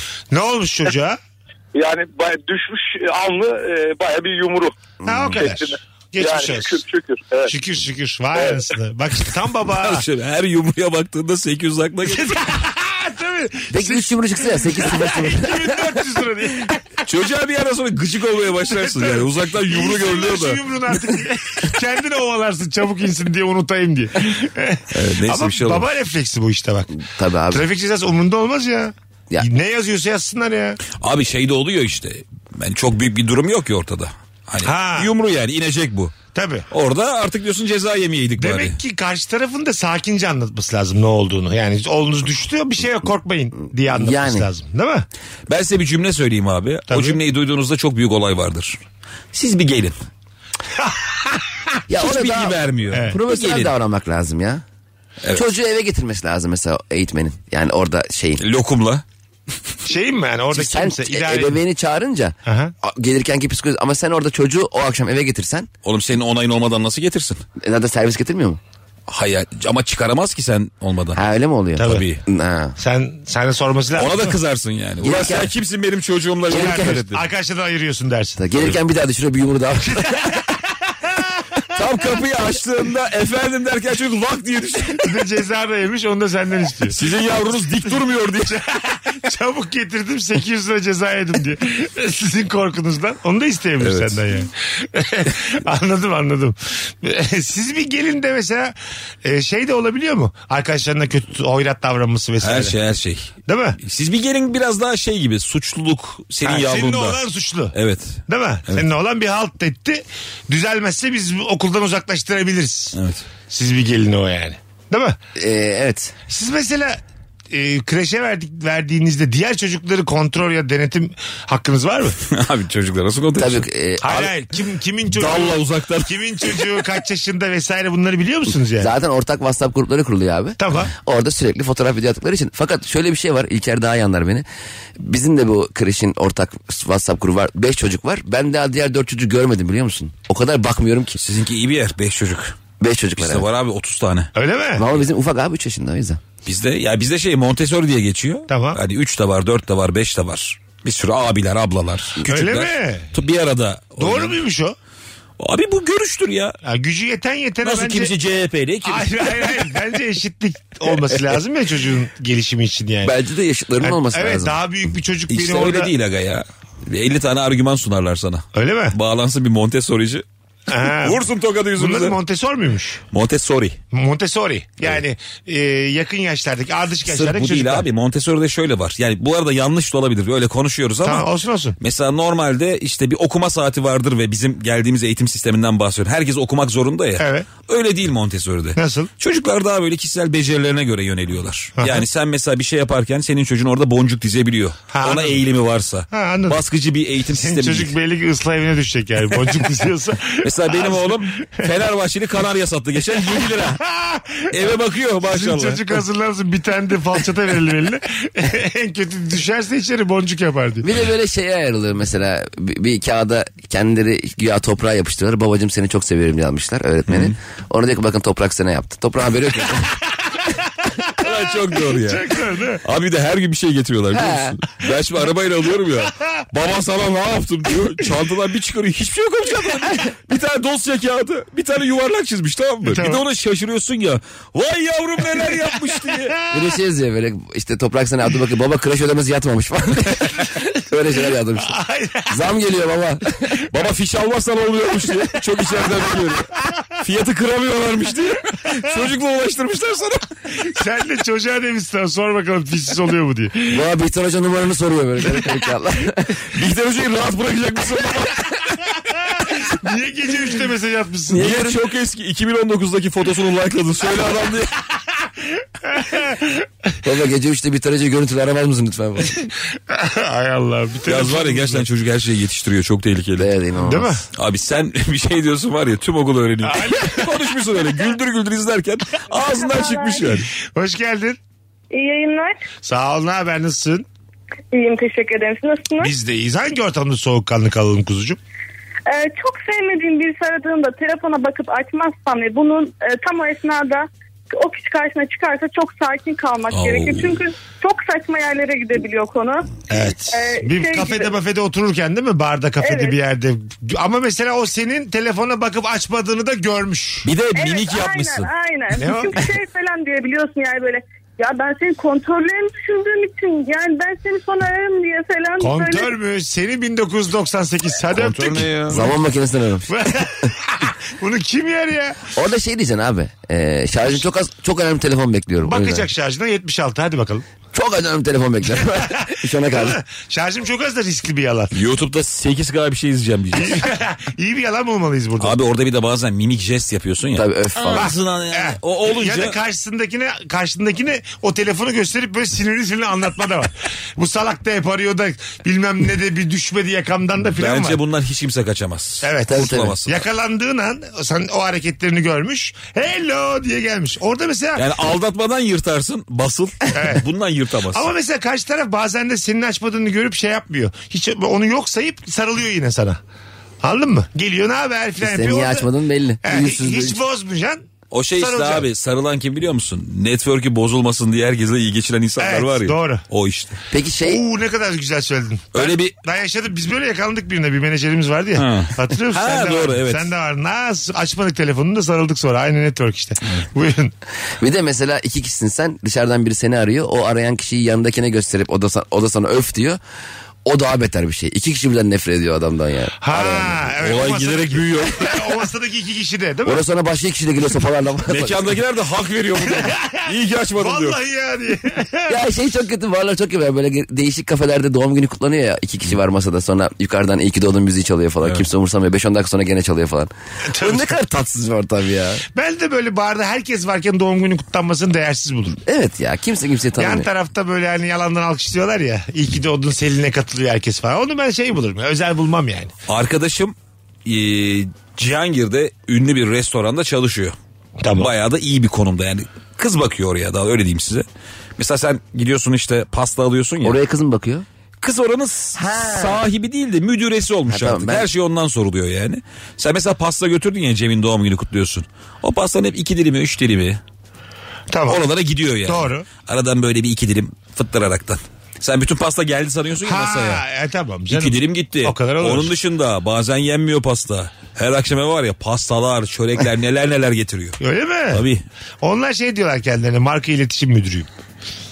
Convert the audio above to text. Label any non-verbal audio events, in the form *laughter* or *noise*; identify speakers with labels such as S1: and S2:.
S1: Ne olmuş çocuğa?
S2: Yani baya, düşmüş e, anlı e, baya bir yumru.
S1: ha o kadar.
S2: Şeklinde.
S1: Geçmiş
S2: yani,
S1: olsun.
S2: Şükür şükür. Evet.
S1: Şükür şükür. Vay anasını. Bak işte tam
S3: *laughs*
S1: baba.
S3: Şimdi Her yumruya baktığında 800
S1: *laughs*
S3: akla geçiyor.
S1: Tabii.
S4: Peki 3 yumru çıksa ya
S1: *laughs*
S4: 8
S1: 2400 lira
S3: *laughs*
S1: diye.
S3: Çocuğa bir ara sonra gıcık olmaya başlarsın yani. Uzaktan yumru
S1: İnsanlar
S3: görülüyor
S1: şu
S3: da.
S1: yumruğunu artık *laughs* kendini ovalarsın çabuk insin diye unutayım diye. *laughs*
S3: neyse
S1: Ama
S3: bir şey olmaz.
S1: baba refleksi bu işte bak.
S4: Tabii abi.
S1: Trafik cezası umurunda olmaz ya.
S4: Ya.
S1: Ne yazıyorsa yazsınlar ya.
S3: Abi şey de oluyor işte. Yani çok büyük bir durum yok ki ortada. Hani
S1: Ha.
S3: yumru yani inecek bu.
S1: Tabii.
S3: Orada artık diyorsun ceza yemeyeydik bari.
S1: Demek ki karşı tarafın da sakince anlatması lazım ne olduğunu. Yani oğlunuz düştü bir şey yok korkmayın diye anlatması
S4: Yani.
S1: lazım. Değil mi?
S3: Ben size bir cümle söyleyeyim abi.
S1: Tabii.
S3: O cümleyi duyduğunuzda çok büyük olay vardır. Siz bir gelin.
S4: Ya
S3: Hiç
S4: ona
S3: bilgi
S4: daha
S3: vermiyor. Bir
S4: Profesyonel
S3: gelin.
S4: davranmak lazım ya. Çocuğu eve getirmesi lazım mesela eğitmenin. Yani orada şeyin.
S3: Lokumla.
S1: Şeyim mi yani orada
S4: Sen
S1: kimse
S4: e-
S1: idare
S4: ebeveyni çağırınca
S1: Aha.
S4: a- gelirkenki psikoloji ama sen orada çocuğu o akşam eve getirsen
S3: Oğlum senin onayın olmadan nasıl getirsin?
S4: e, zaten servis getirmiyor mu?
S3: Hayır ama çıkaramaz ki sen olmadan.
S4: Ha öyle mi oluyor?
S1: Tabii.
S3: Tabii.
S4: Ha.
S1: Sen sana sorması lazım.
S3: Ona
S1: *laughs*
S3: da
S1: Değil mi?
S3: kızarsın yani. Ulan sen
S4: Gelirken-
S3: kimsin benim çocuğumla?
S4: Gelirken-
S3: Gelirken...
S1: Arkadaş- Arkadaşlardan ayırıyorsun dersin.
S4: Gelirken bir daha düşürüyor
S1: *laughs*
S4: bir yumru daha.
S3: Tam kapıyı açtığında efendim derken çocuk lak diye düştü.
S1: Bir de ceza da yemiş onu da senden
S3: *laughs*
S1: istiyor. *laughs*
S3: Sizin yavrunuz dik durmuyor diye.
S1: Çabuk getirdim 800 lira ceza yedim diye. *laughs* Sizin korkunuzdan. Onu da isteyebilir
S3: Evet.
S1: senden yani. *laughs* anladım anladım. *laughs* Siz bir gelin de mesela e, şey de olabiliyor mu? Arkadaşlarına kötü hoyrat davranması vesaire.
S3: Her şey her şey.
S1: Değil mi?
S3: Siz bir gelin biraz daha şey gibi suçluluk senin
S1: Ha, Senin
S3: yavrunda.
S1: oğlan suçlu.
S3: Evet.
S1: Değil mi? Senin oğlan bir halt etti. Düzelmezse biz okuldan uzaklaştırabiliriz.
S3: Evet. *laughs*
S1: Siz bir gelin o yani. Değil mi?
S4: Ee, evet.
S1: Siz mesela e, kreşe verdik, verdiğinizde diğer çocukları kontrol ya denetim hakkınız var
S3: *laughs*
S1: mı?
S3: Abi çocuklar nasıl kontrol
S4: Tabii
S3: Tabii.
S4: e,
S1: Hayır hayır. Kim, kimin çocuğu?
S3: Dalla uzaktan.
S1: Kimin çocuğu kaç yaşında vesaire bunları biliyor musunuz yani?
S4: Zaten ortak WhatsApp grupları kuruluyor abi.
S1: Tamam.
S4: Orada sürekli fotoğraf video attıkları için. Fakat şöyle bir şey var. İlker daha iyi anlar beni. Bizim de bu kreşin ortak WhatsApp grubu var. 5 çocuk var. Ben daha diğer 4 çocuğu görmedim biliyor musun? O kadar bakmıyorum ki.
S3: Sizinki iyi bir yer. 5 çocuk.
S4: 5 çocuk var.
S3: Bizde
S4: evet.
S3: var abi 30 tane.
S1: Öyle mi?
S4: Ama bizim ufak abi 3 yaşında o yüzden.
S3: Bizde ya bizde şey Montessori diye geçiyor.
S1: Tamam.
S3: Hani 3 de var, 4 de var, 5 de var. Bir sürü abiler, ablalar. Küçükler.
S1: mi?
S3: Tu- Bir arada.
S1: Doğru
S3: oynuyor.
S1: muymuş o?
S3: Abi bu görüştür ya.
S1: Ya gücü yeten yetene
S3: Nasıl
S1: bence...
S3: kimisi CHP'li,
S1: Hayır
S3: kimisi...
S1: hayır hayır. Bence eşitlik
S3: *laughs*
S1: olması lazım ya çocuğun gelişimi için yani.
S4: Bence de yaşıtlarının
S1: Yani
S4: olması
S1: evet,
S4: lazım.
S1: daha büyük bir çocuk biri
S3: İşte
S1: orada.
S3: öyle değil aga ya. 50 tane argüman
S1: *laughs*
S3: sunarlar sana.
S1: Öyle mi?
S3: Bağlansın bir Montessori'ci.
S1: Ha.
S3: Vursun tokadı
S1: Bunun adı
S3: yüzümüze.
S1: Montessori muymuş?
S3: Montessori.
S1: Montessori. Yani e, yakın yaşlardaki, ardışık
S3: Sırf
S1: yaşlardaki
S3: bu
S1: çocuklar.
S3: değil abi. Montessori'de şöyle var. Yani bu arada yanlış da olabilir. Öyle konuşuyoruz ama.
S1: Tamam olsun olsun.
S3: Mesela normalde işte bir okuma saati vardır ve bizim geldiğimiz eğitim sisteminden bahsediyorum. Herkes okumak zorunda ya.
S1: Evet.
S3: Öyle değil Montessori'de.
S1: Nasıl?
S3: Çocuklar daha böyle kişisel becerilerine göre yöneliyorlar.
S1: Aha.
S3: Yani sen mesela bir şey yaparken senin çocuğun orada boncuk dizebiliyor.
S1: Ha,
S3: Ona
S1: anladım.
S3: eğilimi varsa.
S1: Ha, anladım.
S3: Baskıcı bir eğitim
S1: Senin
S3: sistemi
S1: çocuk
S3: değil.
S1: belli ki ıslah evine düşecek yani. Boncuk istiyorsa.
S3: *laughs*
S1: *laughs*
S3: Mesela benim oğlum Fenerbahçeli kanarya sattı geçen 20 lira. Eve bakıyor
S1: Bizim
S3: maşallah.
S1: çocuk hazırlansın bir tane de falçata verilir eline. *laughs* en kötü düşerse içeri boncuk yapar diye.
S4: Bir de böyle şeye ayrılıyor mesela bir, bir kağıda kendileri güya toprağa yapıştırıyorlar. Babacım seni çok seviyorum yazmışlar öğretmeni. Ona diyor ki bakın toprak sana yaptı. Toprağın haberi
S1: *laughs*
S4: yok.
S3: Ulan çok doğru ya. *laughs* Abi bir de her gün bir şey getiriyorlar biliyor
S4: He.
S3: musun? Ben şimdi arabayla alıyorum ya. Baba sana ne yaptım diyor. Çantadan bir çıkarıyor. Hiçbir şey yok oğlum çantada. Bir tane dosya kağıdı. Bir tane yuvarlak çizmiş tamam mı?
S1: Tamam.
S3: Bir de ona şaşırıyorsun ya. Vay yavrum neler yapmış diye.
S4: Böyle şey yazıyor böyle işte toprak sana yaptı bakın baba kreş ödemesi yatmamış falan. Öyle şeyler yazmışlar. Zam geliyor baba.
S3: *laughs* Baba fiş almazsan oluyormuş diye. Çok içeriden biliyorum. Fiyatı kıramıyorlarmış diye. Çocukla ulaştırmışlar sana.
S1: Sen de çocuğa demişsin sor bakalım fişsiz oluyor mu diye.
S4: Baba Bihter Hoca numaranı soruyor böyle. garip garip yallah.
S3: *laughs* Bihter Hoca'yı rahat bırakacak mısın?
S4: *laughs*
S1: Niye gece 3'te mesaj atmışsın?
S3: Niye çok eski 2019'daki fotosunu like'ladın? Söyle adam diye.
S4: baba gece 3'te Bihter Hoca'yı görüntülü aramaz mısın
S1: *laughs*
S4: lütfen? Baba?
S1: *laughs* Ay Allah. Bir tane
S3: Yaz var ya gerçekten çocuk her şeyi yetiştiriyor. Çok tehlikeli.
S4: Evet inanılmaz.
S1: Değil mi?
S3: Abi sen *laughs* bir şey diyorsun var ya tüm okul öğreniyor. *laughs* Konuşmuşsun öyle güldür güldür izlerken ağzından çıkmış yani.
S1: Hoş geldin.
S5: İyi yayınlar.
S1: Sağ ol ne haber nasılsın?
S5: İyiyim teşekkür ederim. Siz nasılsınız?
S1: Biz de iyiyiz. Hangi ortamda soğukkanlı kalalım kuzucuğum?
S5: Ee, çok sevmediğim birisi aradığında telefona bakıp açmazsam ve bunun e, tam o esnada o kişi karşına çıkarsa çok sakin kalmak
S3: Oo.
S5: gerekiyor. Çünkü çok saçma yerlere gidebiliyor konu.
S1: Evet.
S5: Ee,
S1: bir
S5: şey
S1: kafede
S5: gibi.
S1: mafede otururken değil mi? Barda kafede
S5: Evet.
S1: bir yerde. Ama mesela o senin telefona bakıp açmadığını da görmüş.
S3: Bir de
S5: Evet,
S3: minik yapmışsın.
S5: Aynen
S1: Ne o?
S5: aynen. Çünkü şey falan diyebiliyorsun yani böyle ya ben senin kontrollerini düşündüğüm için yani ben seni sonra ararım diye falan.
S1: Kontör
S5: böyle-
S1: mü? Seni 1998. Hadi öptük.
S4: Zaman makinesinden aramış.
S1: *laughs* Bunu kim yer ya?
S4: Orada şey diyeceksin abi. E, şarjım çok az, çok önemli telefon bekliyorum. O yüzden.
S1: Bakacak şarjına 76. Hadi bakalım.
S4: Çok önemli
S1: *laughs*
S4: telefon bekliyorum. İş ona kaldı.
S1: Şarjım çok az da riskli bir yalan. *laughs*
S3: YouTube'da 8K bir şey izleyeceğim diyeceğiz.
S1: İyi bir yalan bulmalıyız burada.
S3: Abi orada bir de bazen minik jest yapıyorsun ya.
S4: Tabii öf falan.
S3: Aslında
S1: Eh.
S3: yani. O olunca
S1: Ya da karşısındakine, karşısındakine o telefonu gösterip böyle sinirli sinirli anlatma da var. Bu salak da hep arıyor da bilmem ne de bir düşmedi yakamdan da filan var.
S3: bence bundan hiç kimse kaçamaz.
S1: Evet.
S4: Tabii,
S3: Kurtulamazsın.
S1: Yakalandığın an sen o hareketlerini görmüş. Hello diye gelmiş. Orada mesela
S3: Yani aldatmadan yırtarsın basıl. Bundan yırtamazsın.
S1: ama mesela karşı taraf bazen de senin açmadığını görüp şey yapmıyor. Hiç onu yok sayıp sarılıyor yine sana. Anladın mı? Geliyor ne haber filan
S4: Seni niye
S1: Orada-
S4: açmadın belli.
S1: He,
S4: Yüzsüz
S1: hiç
S4: böyle.
S1: bozmayacaksın.
S3: O şey işte
S1: Sarılacaksın.
S3: abi sarılan kim biliyor musun? Network'ü bozulmasın diye herkesle iyi geçilen insanlar
S1: Evet,
S3: var ya.
S1: doğru.
S3: O işte.
S4: Peki şey
S1: Oo ne kadar güzel söyledin.
S3: Öyle bir
S1: Daha yaşadık. Biz böyle yakalandık birine. Bir menajerimiz vardı ya.
S3: Ha.
S1: Hatırlıyor musun?
S3: Ha,
S1: Sen de
S3: doğru,
S1: vardın.
S3: evet.
S1: Sen de vardın. Ha, açmadık telefonunu da sarıldık sonra. Aynı network işte. Buyurun.
S4: bir de mesela iki kişisin sen dışarıdan biri seni arıyor. O arayan kişiyi yanındakine gösterip o da, sa- o da sana öf diyor. O daha beter bir şey. İki kişi birden nefret ediyor adamdan ya.
S1: Ha, evet, o
S3: Olay
S1: masadaki-
S3: giderek büyüyor.
S1: *laughs* o masadaki iki kişi de değil mi?
S4: Orası sonra başka iki kişiyle geliyor sopalarla.
S3: Mekandakiler de hak veriyor
S1: *laughs*
S3: buna. İyi ki açmadım diyor.
S1: Vallahi ya diye.
S4: ya şey çok kötü varlar çok kötü. Böyle ge- değişik kafelerde doğum günü kutlanıyor ya. iki kişi var masada sonra yukarıdan iyi ki doğdun müziği çalıyor falan. Kimse umursamıyor. 5-10 dakika sonra gene çalıyor falan.
S1: *laughs* Tabii.
S4: Bu ne kadar tatsız bir ortam ya.
S1: *laughs* ben de böyle barda herkes varken doğum günü kutlanmasını değersiz bulurum.
S4: Evet ya kimse kimseyi
S1: Yan
S4: tanımıyor.
S1: tarafta böyle hani yalandan alkışlıyorlar ya. İyi ki doğdun Selin'e katılıyor herkes falan. Onu ben şey bulurum. Özel bulmam yani.
S3: Arkadaşım e, Cihangir'de ünlü bir restoranda çalışıyor.
S1: Tamam.
S3: Bayağı da iyi bir konumda yani. Kız bakıyor oraya daha öyle diyeyim size. Mesela sen gidiyorsun işte pasta alıyorsun ya.
S4: Oraya kız mı bakıyor?
S3: Kız oranın sahibi değil de müdüresi olmuş
S4: Ha, tamam,
S3: artık.
S4: ben-
S3: Her şey ondan soruluyor yani. Sen mesela pasta götürdün ya Cem'in doğum günü kutluyorsun. O pastanın hep iki dilimi üç dilimi
S1: Tamam.
S3: oralara gidiyor yani.
S1: Doğru.
S3: Aradan böyle bir iki dilim fıttıraraktan. Sen bütün pasta geldi sanıyorsun ya masaya.
S1: Ha, e, tamam canım.
S3: İki dilim gitti.
S1: O kadar olur.
S3: Onun dışında bazen yenmiyor pasta. Her akşama var ya
S1: *laughs*
S3: pastalar, çörekler neler neler getiriyor.
S1: Öyle mi?
S3: Tabii.
S1: Onlar şey diyorlar kendilerine marka iletişim müdürüyüm.